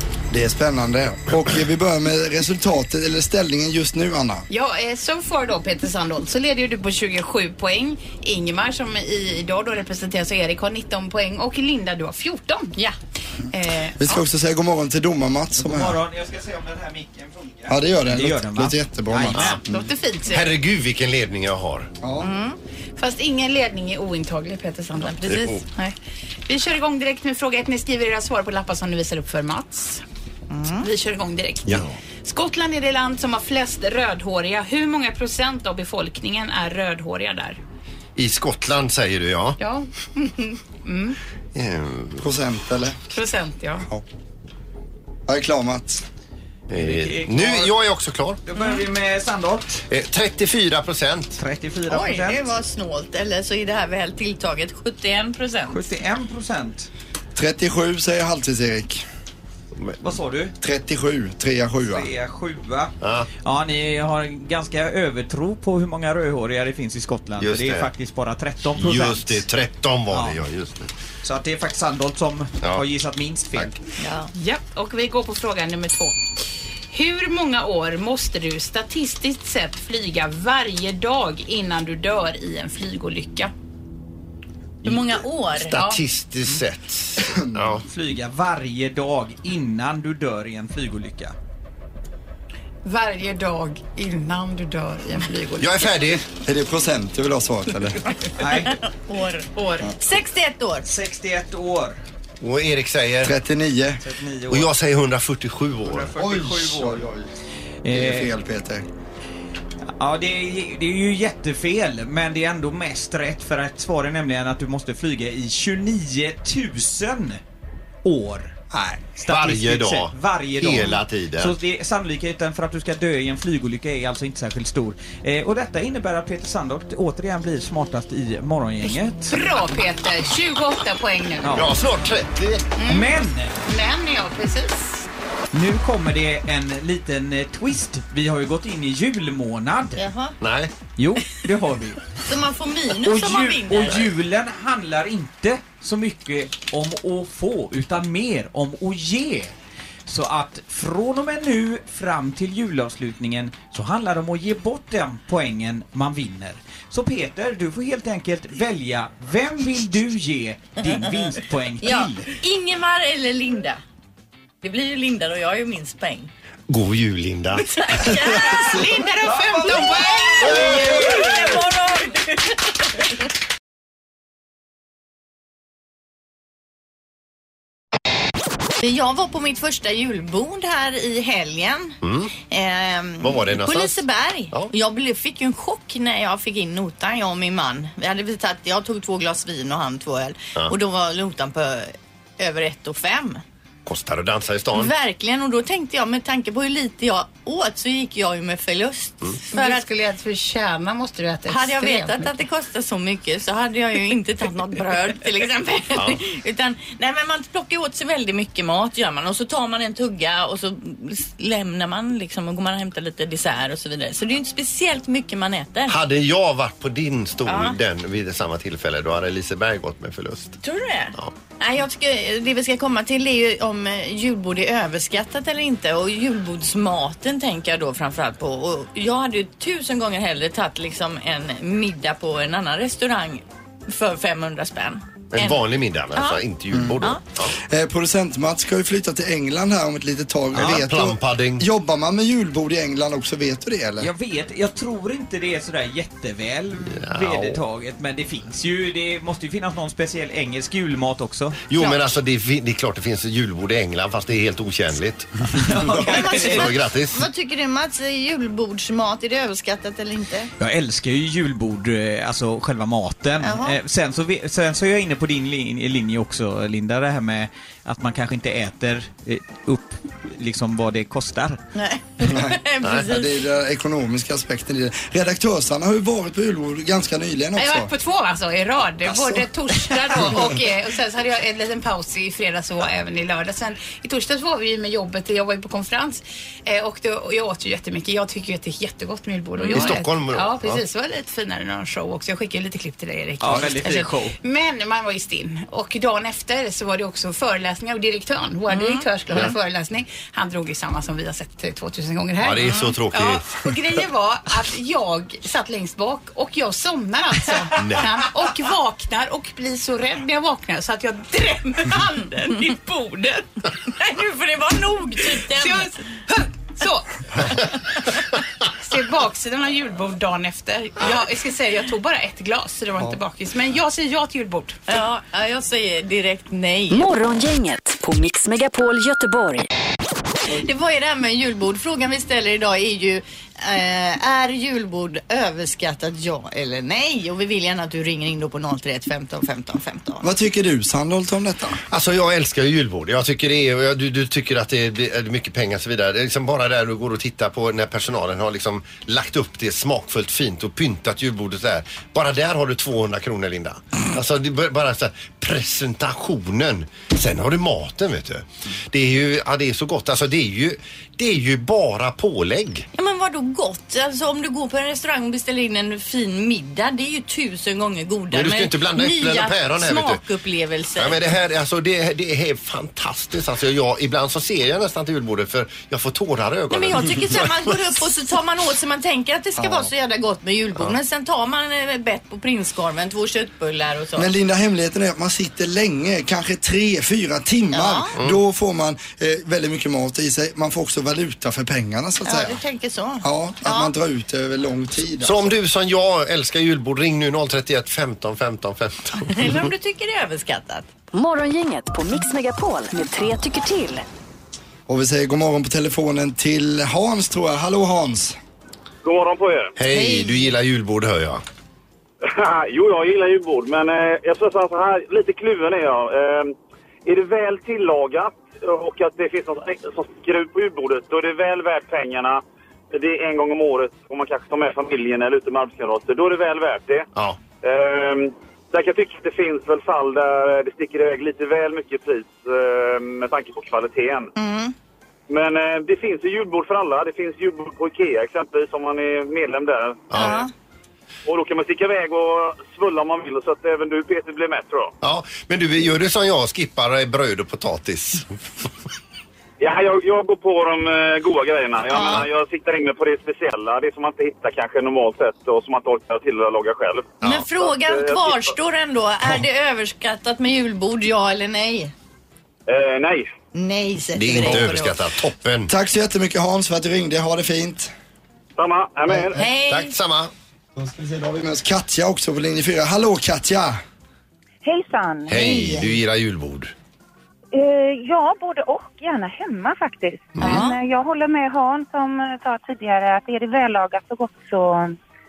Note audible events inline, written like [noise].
det är spännande. Och eh, vi börjar med resultatet, eller ställningen just nu, Anna. Ja, eh, så far då Peter Sandholt så leder ju du på 27 poäng. Ingmar som i- idag då representeras av Erik har 19 poäng och Linda du har 14. Ja. Mm. Eh, Vi ska också säga god morgon till domar-Mats som är här. jag ska se om den här micken funkar. Ja, det gör den. Det gör den, va? Låter jättebra, Mats. ja, låter fint. Så. Herregud vilken ledning jag har. Ja. Fast ingen ledning är ointaglig Peter Sandholt. Precis. Jo. Nej. Vi kör igång direkt med fråga ett. Ni skriver era svar på lappar som ni visar upp för Mats. Mm. Vi kör igång direkt. Ja. Skottland är det land som har flest rödhåriga. Hur många procent av befolkningen är rödhåriga där? I Skottland säger du ja. Ja, Ehm, Procent, eller? procent ja. Jag är klar, Mats. Eh, nu, jag är också klar. Då börjar vi med Sandholt. Eh, 34 procent. 34 Oj, det procent. var snålt. Eller så är det här väl tilltaget 71 procent. 71 procent. 37 säger halvtids-Erik. Vad sa du? 37, 3 7 Det är sjua. Ja. Ja, ni har en ganska övertro på hur många rödhåriga det finns i Skottland. Just för det är det. faktiskt bara 13 procent. Just det, 13 var det ja. Just det. Så att det är faktiskt Sandholt som Ja. har gissat minst fel. Tack. Ja, och vi går på fråga nummer två. Hur många år måste du statistiskt sett flyga varje dag innan du dör i en flygolycka? Hur många år? Statistiskt sett. Ja. Flyga varje dag innan du dör i en flygolycka. Varje dag innan du dör i en flygolycka. Jag är färdig. Är det procent du vill ha svaret, eller? Nej, [laughs] År. år. 61 år. 61 år. Och Erik säger. 39. 39 år. Och jag säger 147 år. 47 år. Det är Eh, fel, Peter. Ja, det är, det är ju jättefel, men det är ändå mest rätt för att svaret är nämligen att du måste flyga i 29 000 år. Nej. Statistiskt Varje dag. sett. Varje dag. Hela tiden. Så det, sannolikheten för att du ska dö i en flygolycka är alltså inte särskilt stor. Eh, och detta innebär att Peter Sandholt återigen blir smartast i morgongänget. Bra Peter! 28 poäng nu. Ja. Ja, snart 30. Men! Men ja, precis. Nu kommer det en liten eh, twist. Vi har ju gått in i julmånad. Jaha. Nej. Jo, det har vi. Så man får Och, minus om man ju, vinner? och julen handlar inte så mycket om att få, utan mer om att ge. Så att från och med nu fram till julavslutningen så handlar det om att ge bort den poängen man vinner. Så Peter, du får helt enkelt välja vem vill du ge [laughs] din vinstpoäng till? Ja. Ingemar eller Linda? Det blir ju Linda då, jag har ju minst poäng. God jul Linda. Linda du har 15 poäng! Jag var på mitt första julbord här i helgen. Mm. Ehm, Var var det På någonstans? Liseberg. Ja. Jag blev, fick ju en chock när jag fick in notan, jag och min man. Vi hade betalt, jag tog två glas vin och han två öl. Ja. Och då var notan på över ett och fem. Kostar att dansa i stan. Verkligen och då tänkte jag med tanke på hur lite jag åt så gick jag ju med förlust. Mm. För att skulle jag förtjäna måste du äta Hade jag extremt vetat att det kostar så mycket så hade jag ju inte tagit något bröd till exempel. [laughs] Ja. Utan, nej men man plockar åt sig väldigt mycket mat gör man och så tar man en tugga och så lämnar man liksom och går man och hämtar lite dessert och så vidare. Så det är ju inte speciellt mycket man äter. Hade jag varit på din stol Ja. den vid samma tillfälle då hade Liseberg gått med förlust. Tror du det? Nej, jag tycker Eh, det vi ska komma till är ju om eh, julbord är överskattat eller inte. Och julbordsmaten tänker jag då framförallt på. Och jag hade ju tusen gånger hellre tagit liksom en middag på en annan restaurang för 500 spänn. En Än- vanlig middag alltså, Ja. inte julbord. då. Eh, producent Mats ska ju flytta till England här om ett litet tag. Ja, Vet du- plumpudding. jobbar man med julbord i England också? Vet du det eller? Jag vet, jag tror inte det är sådär jätteväl vedertaget, men det finns ju, det måste ju finnas någon speciell engelsk julmat också. Jo men alltså det, fi- det är klart det finns julbord i England fast det är helt [laughs] otjänligt. Så grattis. Vad tycker du Mats? Julbordsmat, är det överskattat eller inte? Jag älskar ju julbord, eh, alltså själva maten. Jaha. Eh, Sen så, vi- sen så är jag inne på din lin- linje också Linda, det här med att man kanske inte äter eh, upp liksom vad det kostar. Nej. [laughs] Nej, Precis. det är den ekonomiska aspekten i det. Redaktörsarna har ju varit på julbord ganska nyligen Jag har också. varit på två alltså i rad. Alltså. Både torsdag [laughs] då och, eh, och sen så hade jag en liten paus i fredags och även i lördag. Sen i torsdags var vi ju med jobbet. Jag var ju på konferens eh, och, då, och jag åt ju jättemycket. Jag tycker ju att det är jättegott med julbord. Och Mm. I jag Stockholm då? Ät, ja, Ja. precis. Det var lite finare än någon show också. Jag skickade ju lite klipp till dig Erik. Alltså, Ja, väldigt fin show. Men man var ju stinn. Och dagen efter så var det också föreläsningar av direktören. Vår direktör skulle hålla Mm. Ja. föreläsning. Han drog ju samma som vi har sett eh, 2000 gånger här. Ja det är så tråkigt. Ja, och grejen var att jag satt längst bak och jag somnar alltså. Nej. Och vaknar och blir så rädd när jag vaknar så att jag drämmer handen i bordet. Nej, nu får det vara nog typ Så, jag, så. Ser baksidan av julbord dagen efter. Jag, jag ska säga, jag tog bara ett glas så det var inte bakis. Men jag säger ja till julbord. Ja, jag säger direkt nej. Morgongänget på Mix Megapol Göteborg. Det var ju det här med julbord. Frågan vi ställer idag är ju eh, Är julbord överskattat ja eller nej? Och vi vill gärna att du ringer in då på 031 15 15 15. Vad tycker du Sandholt om detta? Alltså jag älskar ju julbord. Jag tycker det är, och jag- du, du tycker att det är, det är mycket pengar och så vidare. Det är liksom bara där du går och tittar på när personalen har liksom lagt upp det smakfullt fint och pyntat julbordet där. Bara där har du 200 kronor Linda. Alltså det är b- bara så här, presentationen. Sen har du maten vet du. Det är ju, ja, det är så gott. Alltså det är ju, det är ju bara pålägg. Ja men vadå gott? Alltså om du går på en restaurang och beställer in en fin middag, det är ju tusen gånger godare. Men du ska med inte blanda äpplen nya och päron här, vet du. smakupplevelser. Ja, men det här alltså, det, det är fantastiskt. Alltså, jag, ibland så ser jag nästan till julbordet för jag får tårar i ögonen. Nej, men jag tycker så här, man går upp och så tar man åt sig, man tänker att det ska Ja. vara så jävla gott med julbord. Ja. Men sen tar man eh, bett på prinskorven, två köttbullar och så. Men Linda, hemligheten är att man sitter länge, kanske tre, fyra timmar. Ja. Mm. Då får man eh, väldigt mycket mat i sig. Man får också valuta för pengarna så att ja, säga. du tänker så. Ja, att man drar ut det över lång tid. Så om du som jag älskar julbord, ring nu 031 15 15 15. Eller om du tycker det är överskattat. Morgongänget på Mix Megapol med tre tycker till. Och vi säger god morgon på telefonen till Hans tror jag. Hallå Hans! God morgon på er. Hej, du gillar julbord hör jag. jo, jag gillar ju bord, men eh, jag skulle säga så här, lite kluven är jag. Eh, är det väl tillagat och att det finns något som skruv på julbordet, då är det väl värt pengarna. Det är en gång om året och man kanske tar med familjen eller ute med arbetskamrater. Då är det väl värt det. Ja. Ehm, där kan jag tycka att det finns väl fall där det sticker iväg lite väl mycket pris eh, med tanke på kvaliteten. Men eh, det finns ju julbord för alla. Det finns julbord på Ikea exempelvis om man är medlem där. Och då kan man sticka iväg och svulla om man vill så att även du Peter blir mätt tror jag. Ja, men du gör det som jag, skippar eh, bröd och potatis. Ja, jag, jag går på de eh, goda grejerna. Jag, menar, jag siktar in mig på det speciella. Det som man inte hittar kanske normalt sett och som man inte orkar till att laga själv. Men Så frågan att, eh, jag kvarstår ändå. Är det överskattat med julbord, ja eller nej? tippar- Eh, nej. Nej, sätter Det vi är dig inte på överskattat. Toppen! Tack så jättemycket Hans för att du ringde. Ha det fint. Samma. Jag med. Hej. Tack samma. Då har vi med oss Katja också på linje 4. Hallå Katja! Hejsan! Hej, du gillar julbord. Eh, ja, både och. Gärna hemma faktiskt. Men eh, jag håller med Hans som eh, sa tidigare att är det vällagat så gott så,